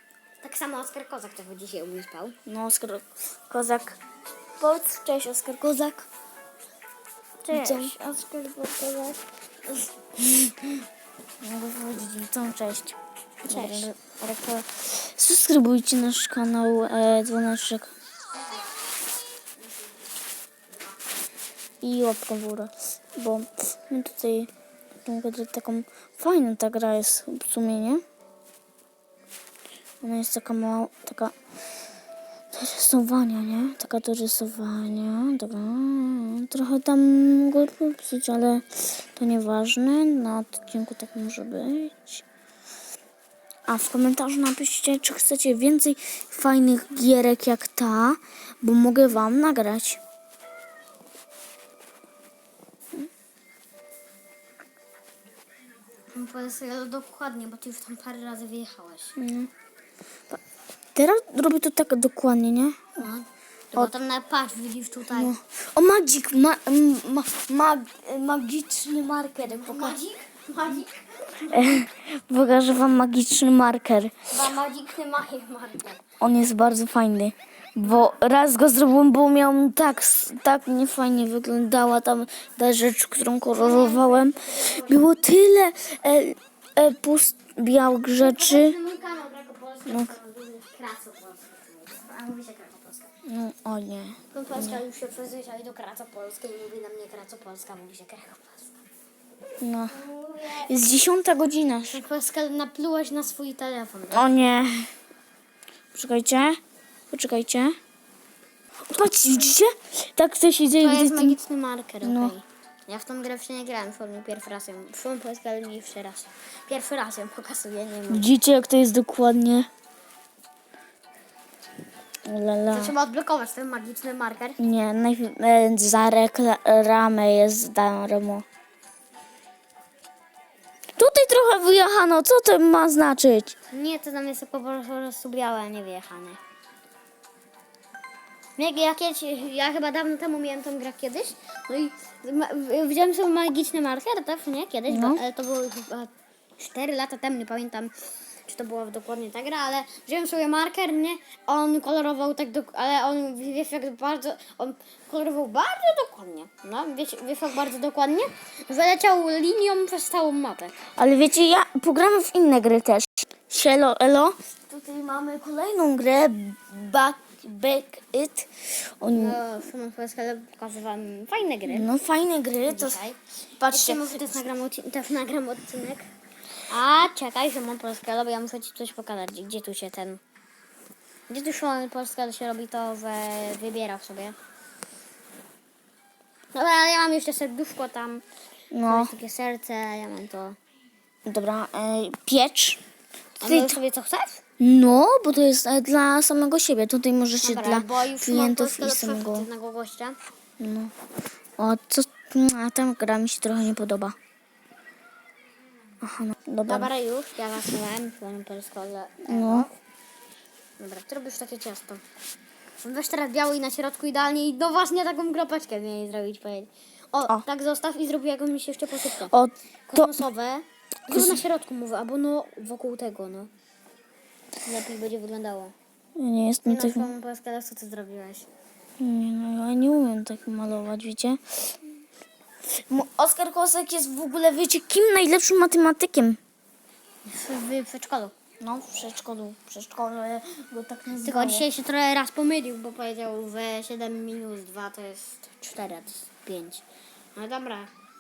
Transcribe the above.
Tak samo Oskar Kozak trochę dzisiaj u mnie spał. no, Oskar Kozak. Powiedz, cześć Oskar Kozak. Cześć. Oskar Kozak. Mogę powiedzieć witam, cześć. Cześć. Subskrybujcie nasz kanał e, Dzwoneczek. I łapkę w górę, bo my tutaj mogę taką fajną ta gra jest w sumie, nie? Ona jest taka mała, taka do rysowania, nie? Taka do rysowania, taka, trochę tam go popsuć, ale to nieważne, na odcinku tak może być. A w komentarzu napiszcie, czy chcecie więcej fajnych gierek jak ta, bo mogę wam nagrać. Polskala dokładnie, bo ty już tam parę razy wyjechałeś. Teraz robię to tak dokładnie, nie? No. Bo tam na patrz, widzisz tutaj. No. O, magik, ma, ma, mag, magiczny marker. Poka-? Madzik? pokażę wam magiczny marker. Chyba magiczny marker. On jest bardzo fajny. Bo raz go zrobiłem, bo miał tak, tak niefajnie wyglądała tam ta rzecz, którą kolorowałem. Było tyle e, e, pust, białych rzeczy. No. No, o nie. Szymon Polska już się przyzwyczaił do Kracopolskiej i mówi na mnie Kracopolska, mówi się Krakopolska. No. Jest dziesiąta godzina. Polska naplułaś na swój telefon. tak? O nie. Poczekajcie. Poczekajcie. Patrzcie, widzicie? Tak to się dzieje. To jest tym- magiczny marker, No. okej. Ja w tą grę jeszcze nie grałem w formie pierwszy raz ją. Ale nie jeszcze raz. Pierwszy raz ją pokazuję, nie wiem. Widzicie, jak to jest dokładnie? Lala. To trzeba odblokować ten magiczny marker. Nie, najpierw e, za reklamę jest darmo. Tutaj trochę wyjechano, co to ma znaczyć? Nie, to tam jest po prostu białe, a nie wyjechane. Ja, ci- ja chyba dawno temu miałem tą grę kiedyś, no i wziąłem sobie magiczny marker, tak, nie? Kiedyś, No. bo, ale to było chyba 4 lata temu, nie pamiętam, czy to była dokładnie ta gra, ale wziąłem sobie marker, nie? On kolorował tak, dok- ale on, wiesz jak bardzo, on kolorował bardzo dokładnie, no, wiesz, wiesz jak bardzo dokładnie? Wyleciał linią przez całą mapę. Ale wiecie, ja pogramy w inne gry też. Sielo, elo. Tutaj mamy kolejną grę, Back, Back It. On, No, Szymon Polska, ale pokazywałem fajne gry. no fajne gry, to Dzisiaj. patrzcie. Jeszcze może też nagram, odci- nagram odcinek. A, czekaj, Szymon Polska, bo ja muszę ci coś pokazać. Gdzie, tu się ten... Gdzie tu Szymon Polska się robi to, że wybiera sobie. Dobra, ale ja mam jeszcze serduszko tam. No, jest takie serce, ja mam to. dobra, e, piecz. A możesz sobie co chcesz? No, bo to jest e, dla samego siebie. Tutaj może się Dobra, dla bo już klientów Polska i samego. jednego gościa. No. O, co? A ta gra mi się trochę nie podoba. Aha, no, dobra. Dobra, już, ja zasnąłem. Szymon Polska, ale... No. Dobra, ty robisz takie ciasto. Weź teraz biały i na środku idealnie i no właśnie taką kropeczkę w niej zrobić. Powiedz. O, O. tak zostaw i zrób jakąś jeszcze posypkę. O, to Kosmosowe. Zrób na środku mówię, albo no wokół tego, no. Lepiej będzie wyglądało. ja nie jestem No, tak... swoją Polskę, co ty zrobiłeś? Nie, no, ja nie umiem tak malować, wiecie? Mo- Oskar Kosek jest w ogóle, wiecie, kim najlepszym matematykiem? W, w przedszkolu. No, w przedszkolu. W przedszkolu go tak nazywało. Tylko dzisiaj się trochę raz pomylił, bo powiedział, że 7 minus 2 to jest 4, to jest 5. No dobra.